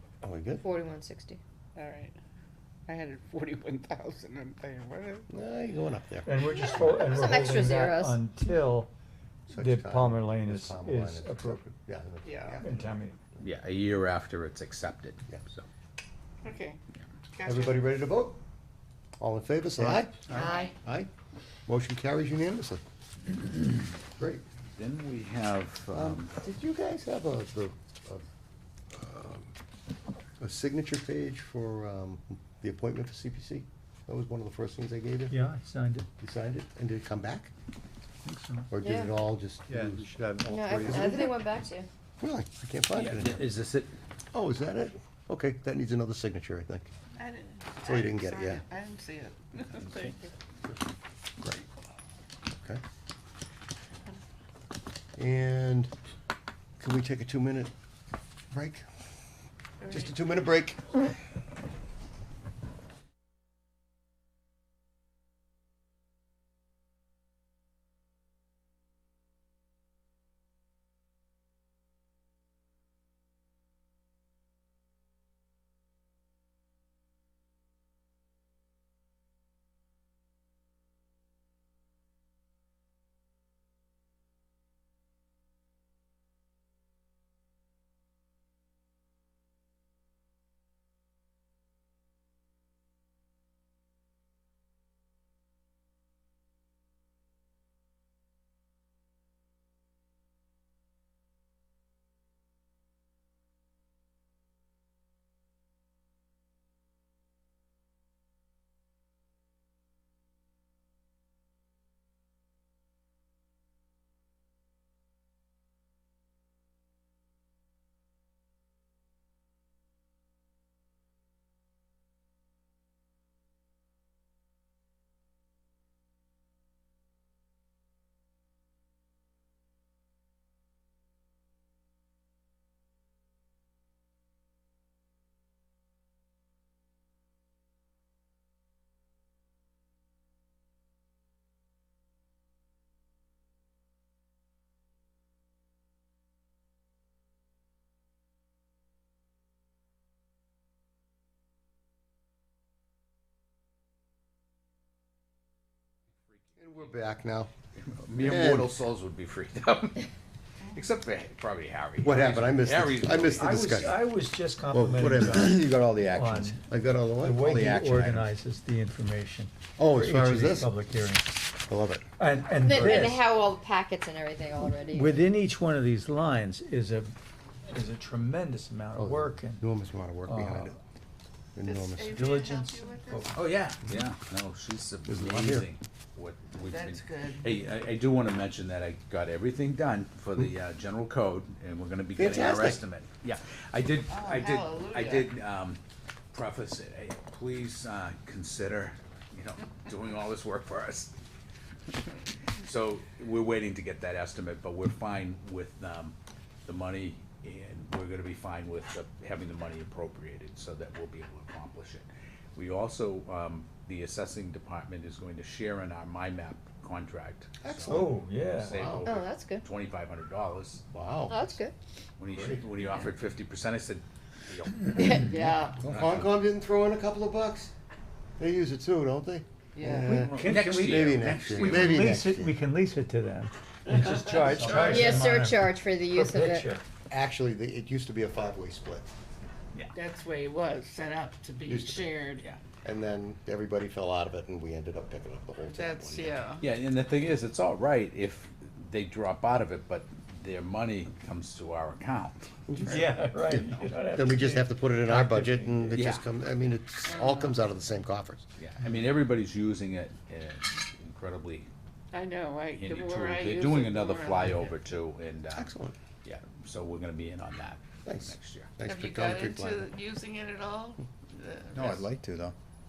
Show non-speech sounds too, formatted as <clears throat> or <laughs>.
Are we good? Forty-one sixty. all right. I had it forty-one thousand, I'm thinking, what is? No, you're going up there. And we're just, hol- and we're Some extra holding that zeros. until Such the time Palmer Lane as is, Palmer Lane is approved Yeah. Yeah. in town meeting. Yeah, a year after it's accepted, Yeah. so. Okay. Gotcha. Everybody ready to vote? All in favor, say aye. Aye. Aye. Motion carries unanimously. <clears throat> Great. Then we have, Um, um, Did you guys have a, the, a, um, a signature page for, um, the appointment for CPC? That was one of the first things I gave you? Yeah, I signed it. You signed it, and did it come back? Or did it Yeah. all just? yeah, lose? you should have all No, three. ev- everything went back to you. Really? I can't find it. Yeah, Is this it? Oh, is that it? Okay, that needs another signature, I think. I didn't. I So Oh, you didn't get it, sign yeah. I didn't see it. <laughs> Thank you. Great. Okay. And can we take a two-minute break? Just a two-minute break? And we're back now. Mere Man. mortal souls would be freed <laughs> up. Except for probably Harry. What happened? I missed the- Harry's I missed the I really- was, discussion. I was just Well, complimenting whatever, John you got all the <coughs> on actions. I got all the the what? All way the he action items. organizes the information. Oh, for as each far of as these this? Public hearings. I love it. And, and And they this, have all the packets and everything already. within each one of these lines is a, is a tremendous amount Oh, of work and Enormous amount of work behind it. Does Enormous. Adrian help diligence. you with Oh, this? Oh, yeah, yeah, no, she's There's a lot here. amazing. What we've been- That's good. Hey, I, I do wanna mention that I got everything done for the, uh, general code, and we're gonna be getting our Hmm. Fantastic. estimate. Yeah, I did, Oh, I did, I hallelujah. did, um, preface it, hey, please, uh, consider, you <laughs> know, doing all this work for us. So, we're waiting to get that estimate, but we're fine with, um, the money, and we're gonna be fine with the- having the money appropriated, so that we'll be able to accomplish it. We also, um, the assessing department is going to share in our MyMap contract. so Oh, yeah. Save Oh, over that's good. twenty-five hundred dollars. Oh, Wow. that's good. When he, when he offered fifty percent, I said, "Deal." Yeah. Hong Kong didn't throw in a couple of bucks? They use it too, don't they? Uh, Yeah. Can- Next can we- year, Maybe next year. We Maybe can next lease it, year. we can lease it to them. And just <laughs> charge, charge Yeah, them on a- surcharge for the per use of it. picture. Actually, the- it used to be a five-way split, That's the way it was, set up to be Used to be. shared. Yeah. and then everybody fell out of it, and we ended up picking up the whole thing. That's, yeah. Yeah, and the thing is, it's all right if they drop out of it, but their money comes to our account. <laughs> Yeah, right. You don't Then have to we just pay. have to put it in our budget, and it just Yeah. comes, I mean, it all comes out of the same coffers. Yeah, I mean, everybody's using it uh, incredibly I know, I, the handy tool. more I use it. They're doing the another more I like it. flyover too, and, uh, Excellent. yeah, so we're gonna be in on that Thanks. next year. Thanks Have for you got coming, Big into Blind. using it at all? The- it's- like to though.